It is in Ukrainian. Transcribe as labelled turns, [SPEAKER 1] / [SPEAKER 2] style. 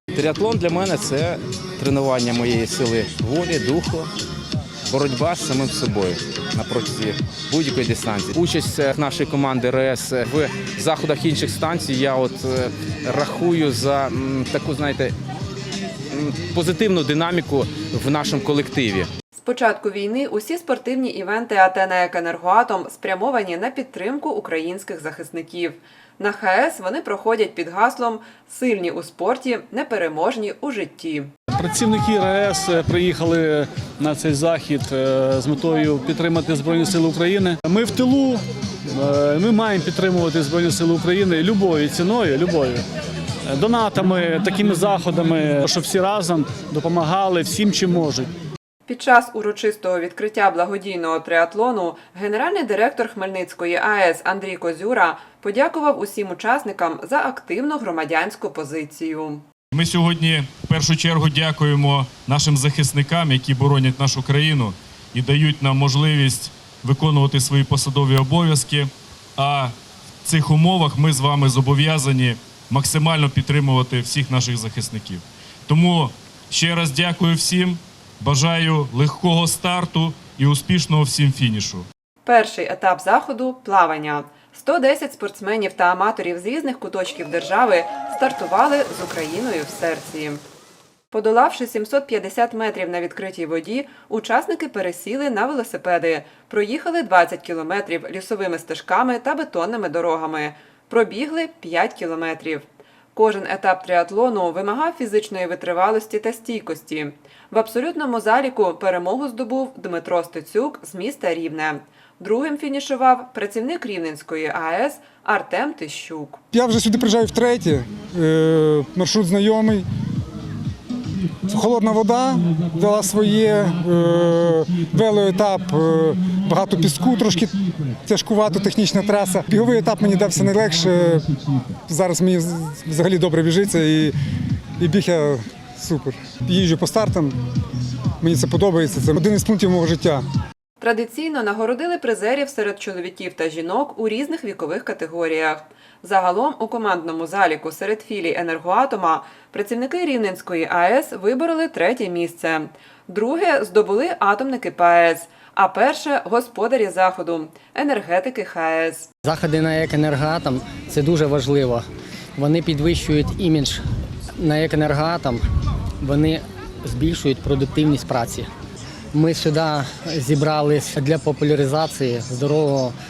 [SPEAKER 1] Тріатлон для мене це тренування моєї сили волі, духу, боротьба з самим собою на протязі будь-якої дистанції. Участь е, нашої команди РС в заходах інших станцій я от е, рахую за таку, знаєте, позитивну динаміку в нашому колективі.
[SPEAKER 2] З початку війни усі спортивні івенти АТ «НАЕК Енергоатом спрямовані на підтримку українських захисників. На ХАЕС вони проходять під гаслом Сильні у спорті, непереможні у житті.
[SPEAKER 3] Працівники РАЕС приїхали на цей захід е, з метою підтримати Збройні Сили України. Ми в тилу, е, ми маємо підтримувати Збройні Сили України любою ціною, любою. Е, Донатами, такими заходами, щоб всі разом допомагали всім, чим можуть.
[SPEAKER 2] Під час урочистого відкриття благодійного триатлону генеральний директор Хмельницької АЕС Андрій Козюра подякував усім учасникам за активну громадянську позицію.
[SPEAKER 4] Ми сьогодні в першу чергу дякуємо нашим захисникам, які боронять нашу країну і дають нам можливість виконувати свої посадові обов'язки. А в цих умовах ми з вами зобов'язані максимально підтримувати всіх наших захисників. Тому ще раз дякую всім, бажаю легкого старту і успішного всім фінішу.
[SPEAKER 2] Перший етап заходу плавання. 110 спортсменів та аматорів з різних куточків держави стартували з Україною в серці. Подолавши 750 метрів на відкритій воді, учасники пересіли на велосипеди, проїхали 20 кілометрів лісовими стежками та бетонними дорогами, пробігли 5 кілометрів. Кожен етап триатлону вимагав фізичної витривалості та стійкості. В абсолютному заліку перемогу здобув Дмитро Стецюк з міста Рівне. Другим фінішував працівник Рівненської АЕС Артем Тищук.
[SPEAKER 5] Я вже сюди приїжджаю втретє. Е, Маршрут знайомий. Холодна вода дала своє, вело велоетап, е, багато піску, трошки тяжкувато технічна траса. Біговий етап мені дався найлегше. Зараз мені взагалі добре біжиться і, і біг я супер. Їжджу по стартам, мені це подобається. Це один із пунктів мого життя.
[SPEAKER 2] Традиційно нагородили призерів серед чоловіків та жінок у різних вікових категоріях. Загалом у командному заліку серед філій енергоатома працівники Рівненської АЕС вибороли третє місце. Друге здобули атомники ПАЕС, а перше господарі заходу енергетики ХАЕС.
[SPEAKER 6] Заходи на екенергоатом – це дуже важливо. Вони підвищують імідж на екенергоатом, вони збільшують продуктивність праці. Ми сюди зібрались для популяризації здорового